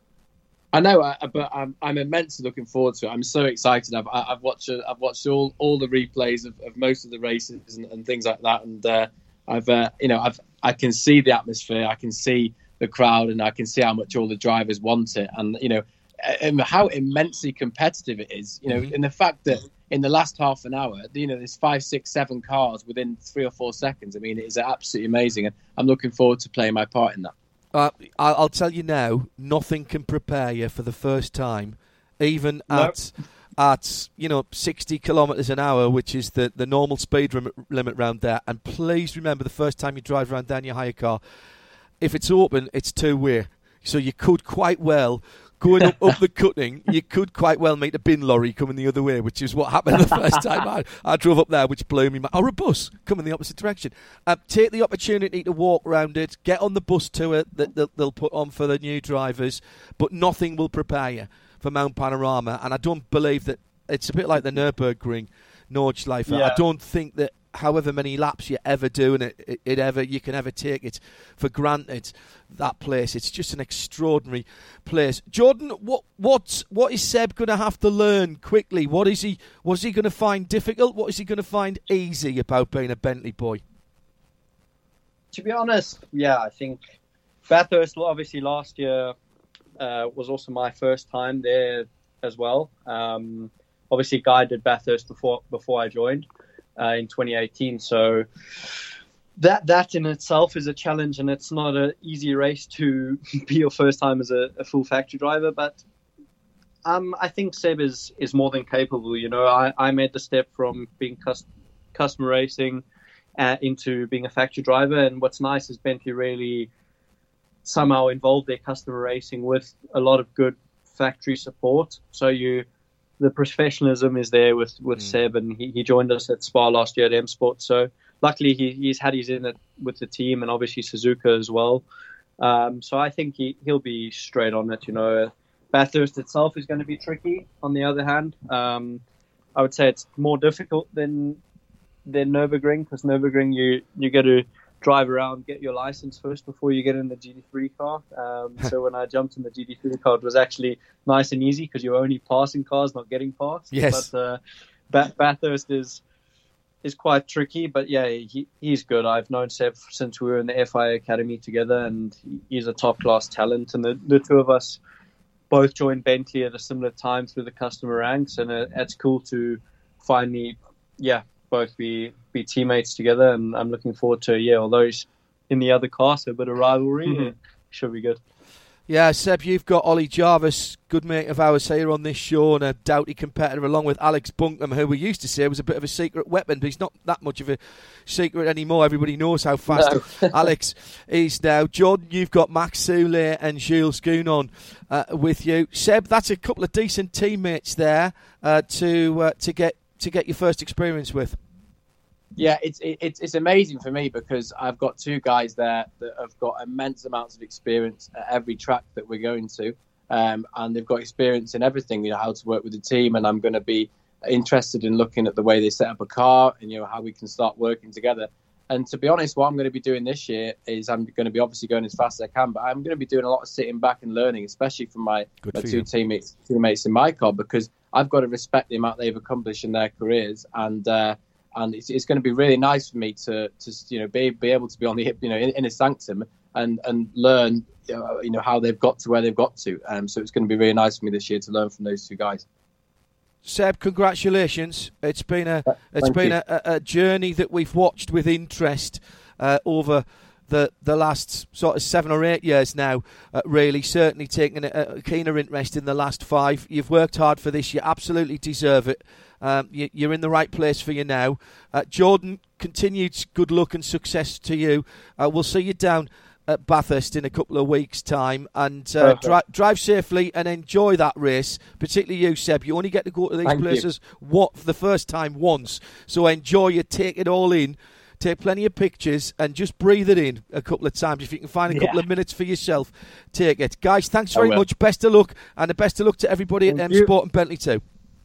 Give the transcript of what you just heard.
I know, I, but I'm, I'm immensely looking forward to it. I'm so excited. I've, I've watched uh, I've watched all, all the replays of, of most of the races and, and things like that, and uh, I've uh, you know I've I can see the atmosphere, I can see the crowd, and I can see how much all the drivers want it, and you know and how immensely competitive it is. You know, Mhm. and the fact that in the last half an hour, you know, there's five, six, seven cars within three or four seconds. I mean, it is absolutely amazing, and I'm looking forward to playing my part in that. Uh, I'll, tell you now, nothing can prepare you for the first time, even No. at at you know 60 kilometres an hour, which is the, the normal speed lim- limit round there. And please remember, the first time you drive around down your hire car, if it's open, it's two way, so you could quite well going up, up the cutting, you could quite well meet a bin lorry coming the other way, which is what happened the first time I, I drove up there, which blew me. mind. Or a bus coming the opposite direction. Uh, take the opportunity to walk around it, get on the bus tour that they'll, they'll put on for the new drivers, but nothing will prepare you for Mount Panorama. And I don't believe that it's a bit like the Nürburgring, Nordschleife. Yeah. I don't think that however many laps you ever do and it, it, it ever you can ever take it for granted that place. It's just an extraordinary place. Jordan what what what is seb going to have to learn quickly? What is he what is he going to find difficult? What is he going to find easy about being a bentley boy? To be honest, yeah, I think Bathurst, obviously last year uh, was also my first time there as well. Um, obviously, Guy did Bathurst before before I joined uh, in 2018, so that that in itself is a challenge, and it's not an easy race to be your first time as a, a full factory driver. But um, I think Seb is is more than capable. You know, I, I made the step from being cus- customer racing uh, into being a factory driver, and what's nice is Bentley really somehow involved their customer racing with a lot of good factory support. So you, the professionalism is there with with Seb, and he, he joined us at Spa last year at M Sport. So luckily he, he's had his in it with the team, and obviously Suzuka as well. Um, so I think he he'll be straight on it. You know, Bathurst itself is going to be tricky. On the other hand, um, I would say it's more difficult than than Nürburgring because Nürburgring you you get to drive around, get your license first before you get in the GT3 car. Um, so when I jumped in the GT3 car, it was actually nice and easy because you're only passing cars, not getting past. Yes. But uh, Bath- Bathurst is is quite tricky, but yeah, he, he's good. I've known Seb since we were in the FI Academy together, and he's a top class talent. And the, the two of us both joined Bentley at a similar time through the customer ranks, and it, it's cool to finally, yeah, both be be teammates together. And I'm looking forward to a year. Although he's in the other car, so a bit of rivalry, Mhm. should be good. Yeah, Seb, you've got Ollie Jarvis, good mate of ours here on this show, and a doughty competitor, along with Alex Buncombe, who we used to say was a bit of a secret weapon, but he's not that much of a secret anymore. Everybody knows how fast No. Alex is now. Jordan, you've got Max Soulet and Jules Gounon uh, with you. Seb, that's a couple of decent teammates there uh, to uh, to get to get your first experience with. Yeah, it's it's it's amazing for me because I've got two guys there that have got immense amounts of experience at every track that we're going to, um, and they've got experience in everything. You know how to work with the team, and I'm going to be interested in looking at the way they set up a car and you know how we can start working together. And to be honest, what I'm going to be doing this year is I'm going to be obviously going as fast as I can, but I'm going to be doing a lot of sitting back and learning, especially from my, Good my two you. teammates teammates in my car because I've got to respect the amount they've accomplished in their careers and. Uh, and it's, it's going to be really nice for me to, to you know be, be able to be on the you know in, in a sanctum and and learn you know how they've got to where they've got to. Um, so it's going to be really nice for me this year to learn from those two guys. Seb, congratulations! It's been a it's thank been a, a a journey that we've watched with interest uh, over the the last sort of seven or eight years now. Uh, really, certainly taking a, a keener interest in the last five. You've worked hard for this. You absolutely deserve it. Um, you, you're in the right place for you now. Uh, Jordan, continued good luck and success to you. Uh, we'll see you down at Bathurst in a couple of weeks' time, and uh, dri- drive safely and enjoy that race. Particularly you, Seb. You only get to go to these Thank you. places what for the first time once, so enjoy it. Take it all in. Take plenty of pictures and just breathe it in a couple of times. If you can find a couple Yeah. of minutes for yourself, take it. Guys, thanks very much. Best of luck, and the best of luck to everybody at M. Sport and Bentley too.